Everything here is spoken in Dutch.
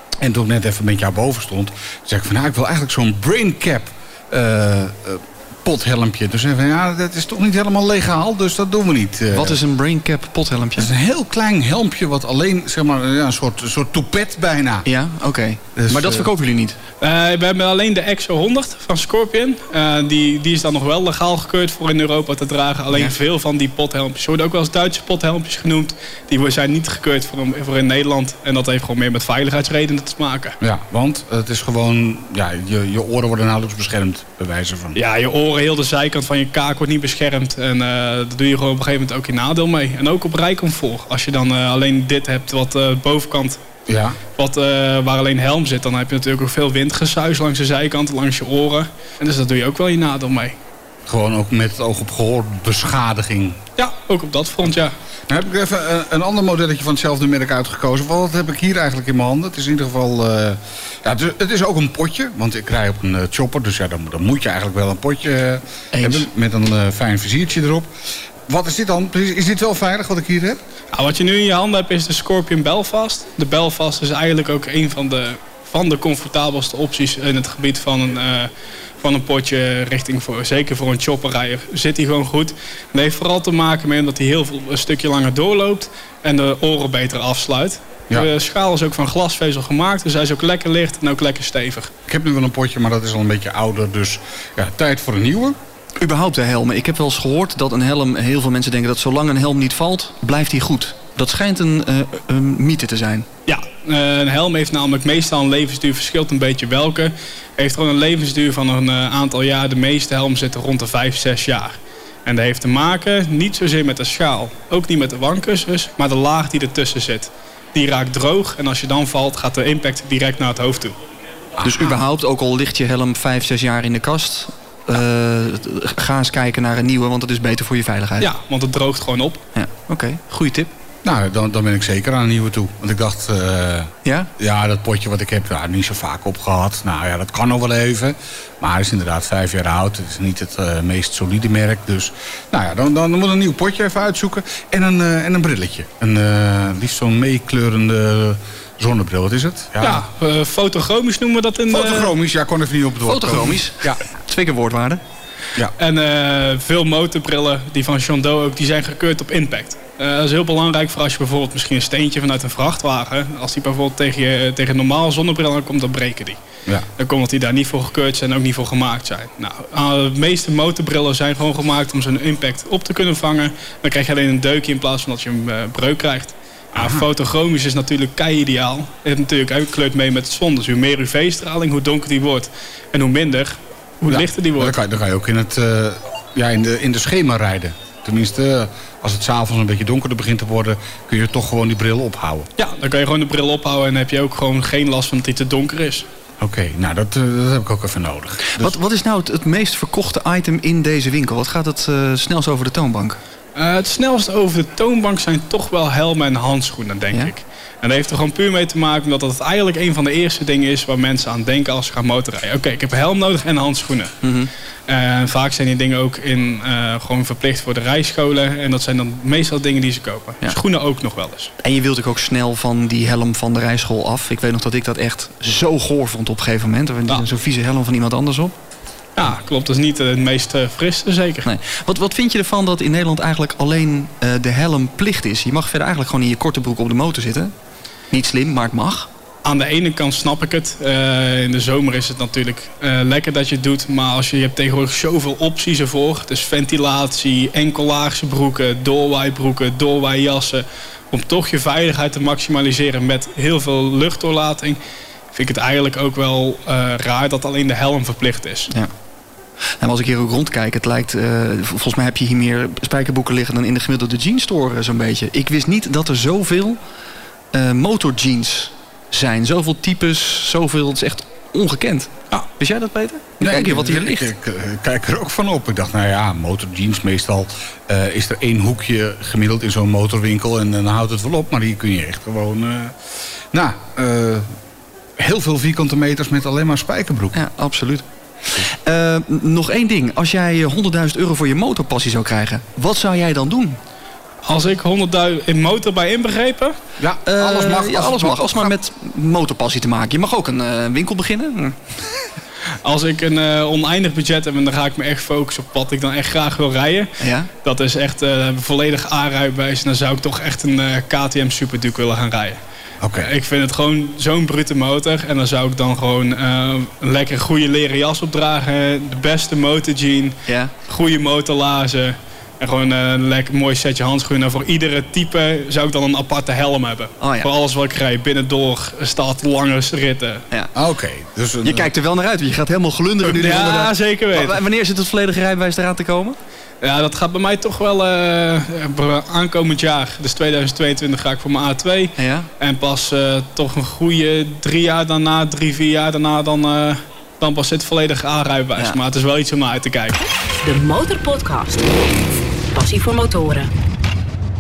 En toen ik net even met jou boven stond, zei ik van nou, ik wil eigenlijk zo'n brain cap uh, pothelmpje. Dus even, ja, dat is toch niet helemaal legaal, dus dat doen we niet. Eh. Wat is een braincap pothelmpje? Dat is een heel klein helmpje wat alleen, zeg maar, ja, een soort, soort toepet bijna. Ja, oké. Dus, maar dat uh, verkopen jullie niet? Uh, we hebben alleen de Exo 100 van Scorpion. die, die is dan nog wel legaal gekeurd voor in Europa te dragen. Alleen veel van die pothelmpjes worden ook wel eens Duitse pothelmpjes genoemd. Die zijn niet gekeurd voor, voor in Nederland. En dat heeft gewoon meer met veiligheidsredenen te maken. Ja, want het is gewoon, ja, je, je oren worden nauwelijks beschermd, bij wijze van. Ja, je oren heel de zijkant van je kaak wordt niet beschermd. En uh, daar doe je gewoon op een gegeven moment ook je nadeel mee. En ook op rijcomfort. Als je dan uh, alleen dit hebt, wat uh, bovenkant, ja. wat, waar alleen helm zit... dan heb je natuurlijk ook veel windgesuis langs de zijkant, langs je oren. En dus daar doe je ook wel je nadeel mee. Gewoon ook met het oog op gehoorbeschadiging. Ja, ook op dat front, ja. Dan heb ik even een, een ander modelletje van hetzelfde merk uitgekozen. Wat heb ik hier eigenlijk in mijn handen? Het is in ieder geval... Uh, ja, het is, het, is, ook een potje, want ik rij op een uh, chopper. Dus ja, dan, dan, moet je eigenlijk wel een potje uh, hebben. Met een fijn viziertje erop. Wat is dit dan? Is dit wel veilig wat ik hier heb? Nou, wat je nu in je handen hebt is de Scorpion Belfast. De Belfast is eigenlijk ook een van de, van de comfortabelste opties in het gebied van een van een potje richting, voor, zeker voor een chopper rijden, zit hij gewoon goed. Dat heeft vooral te maken met dat hij heel veel, een stukje langer doorloopt en de oren beter afsluit. De schaal is ook van glasvezel gemaakt, dus hij is ook lekker licht en ook lekker stevig. Ik heb nu wel een potje, maar dat is al een beetje ouder, dus ja, tijd voor een nieuwe. Überhaupt de helmen. Ik heb wel eens gehoord dat een helm, heel veel mensen denken dat zolang een helm niet valt, blijft hij goed. Dat schijnt een, uh, een mythe te zijn. Ja, een helm heeft namelijk meestal een levensduur, verschilt een beetje welke. Heeft gewoon een levensduur van een uh, aantal jaar. De meeste helmen zitten rond de 5, 6 jaar. En dat heeft te maken niet zozeer met de schaal, ook niet met de wandkussens, maar de laag die ertussen zit. die raakt droog. En als je dan valt, gaat de impact direct naar het hoofd toe. Dus überhaupt, ook al ligt je helm 5, 6 jaar in de kast... Uh, ga eens kijken naar een nieuwe, want het is beter voor je veiligheid. Ja, want het droogt gewoon op. Ja, oké. Goeie tip. Nou, dan, dan ben ik zeker aan een nieuwe toe. Want ik dacht, uh, ja? ja, dat potje wat ik heb, ja, niet zo vaak opgehad. Nou ja, dat kan nog wel even. Maar het is inderdaad vijf jaar oud. Het is niet het uh, meest solide merk. Dus nou ja, dan, dan moet een nieuw potje even uitzoeken. En een, uh, en een brilletje. Een, liefst zo'n meekleurende zonnebril. Wat is het? Ja, ja fotochromisch noemen we dat in... Fotochromisch, ja, kon even niet op het woord Fotochromisch? Ja. Twee keer woordwaarde. Ja. En veel motorbrillen, die van Jondo ook, die zijn gekeurd op impact. Uh, dat is heel belangrijk voor als je bijvoorbeeld misschien een steentje vanuit een vrachtwagen... als die bijvoorbeeld tegen, je, tegen een normaal zonnebril aankomt, dan breken die. Ja. Dan komt dat die daar niet voor gekeurd zijn en ook niet voor gemaakt zijn. Nou, eh, de meeste motorbrillen zijn gewoon gemaakt om zo'n impact op te kunnen vangen. Dan krijg je alleen een deukje in plaats van dat je een uh, breuk krijgt. Nou, fotochromisch is natuurlijk kei ideaal. Het natuurlijk ook kleurt mee met het zon. Dus hoe meer UV-straling, hoe donker die wordt. En hoe minder, hoe lichter die wordt. Dan kan, je, dan kan je ook in, het, uh, ja, in, de, in de schema rijden. Tenminste, als het s'avonds een beetje donkerder begint te worden... kun je toch gewoon die bril ophouden. Ja, dan kan je gewoon de bril ophouden... en dan heb je ook gewoon geen last van dat het te donker is. Oké, nou dat, eh, dat heb ik ook even nodig. Dus... Wat, wat is nou het, het, meest verkochte item in deze winkel? Wat gaat het uh, snelst over de toonbank? Uh, het snelst over de toonbank zijn toch wel helmen en handschoenen, denk ik. En dat heeft er gewoon puur mee te maken omdat het eigenlijk een van de eerste dingen is waar mensen aan denken als ze gaan motorrijden. Oké, ik heb een helm nodig en handschoenen. Mm En vaak zijn die dingen ook in, uh, gewoon verplicht voor de rijscholen. En dat zijn dan meestal dingen die ze kopen. Schoenen ook nog wel eens. En je wilt ook, ook snel van die helm van de rijschool af. Ik weet nog dat ik dat echt zo goor vond op een gegeven moment. Ja. Zo'n vieze helm van iemand anders op. Ja, klopt. Dat is niet het meest uh, frisse, zeker. Nee. Wat, wat vind je ervan dat in Nederland eigenlijk alleen uh, de helm plicht is? Je mag verder eigenlijk gewoon in je korte broek op de motor zitten. Niet slim, maar het mag. Aan de ene kant snap ik het. Uh, in de zomer is het natuurlijk uh, lekker dat je het doet. Maar als je, je hebt tegenwoordig zoveel opties ervoor. Dus ventilatie, enkellaagse broeken, doorwaai doorwaaijassen. Om toch je veiligheid te maximaliseren met heel veel luchtdoorlating. Vind ik het eigenlijk ook wel uh, raar dat alleen de helm verplicht is. Ja. En als ik hier ook rondkijk, het lijkt, volgens mij heb je hier meer spijkerboeken liggen dan in de gemiddelde jeanstore zo'n beetje. Ik wist niet dat er zoveel motorjeans zijn. Zoveel types, zoveel. Het is echt ongekend. Ja. Wist jij dat, Peter? Nee, kijk je wat hier ligt. Ik, ik, kijk er ook van op. Ik dacht, nou ja, motorjeans meestal uh, is er één hoekje gemiddeld in zo'n motorwinkel. En dan houdt het wel op. Maar hier kun je echt gewoon... Uh, nou, heel veel vierkante meters met alleen maar spijkerbroek. Ja, absoluut. Nog één ding. Als jij 100.000 euro voor je motorpassie zou krijgen, wat zou jij dan doen? Als ik 100.000 in motor bij inbegrepen? Ja, alles mag. Ja, alles mag. Als maar met motorpassie te maken. Je mag ook een uh, winkel beginnen. Als ik een uh, oneindig budget heb en dan ga ik me echt focussen op wat ik dan echt graag wil rijden. Ja? Dat is echt uh, volledig A-rijbewijs. En dan zou ik toch echt een KTM Super Duke willen gaan rijden. Oké. Ik vind het gewoon zo'n brute motor. En dan zou ik dan gewoon een lekker goede leren jas opdragen. De beste motorjean. Ja. Goede motorlazen. En gewoon een lekker mooi setje handschoenen. voor iedere type zou ik dan een aparte helm hebben. Oh, ja. Voor alles wat ik rijd. Binnendoor, stad, lange ritten. Ja. Ah, oké. Dus je kijkt er wel naar uit. Want je gaat helemaal glunderen nu. Ja, zeker weten. Wanneer zit het volledige rijbewijs eraan te komen? Ja, dat gaat bij mij toch wel uh, aankomend jaar. Dus 2022 ga ik voor mijn A2. Ja? En pas uh, toch een goede drie jaar daarna, drie, vier jaar daarna... dan, uh, dan pas zit volledig A-rijbewijs. Ja. Maar het is wel iets om naar uit te kijken. De Motorpodcast passie voor motoren.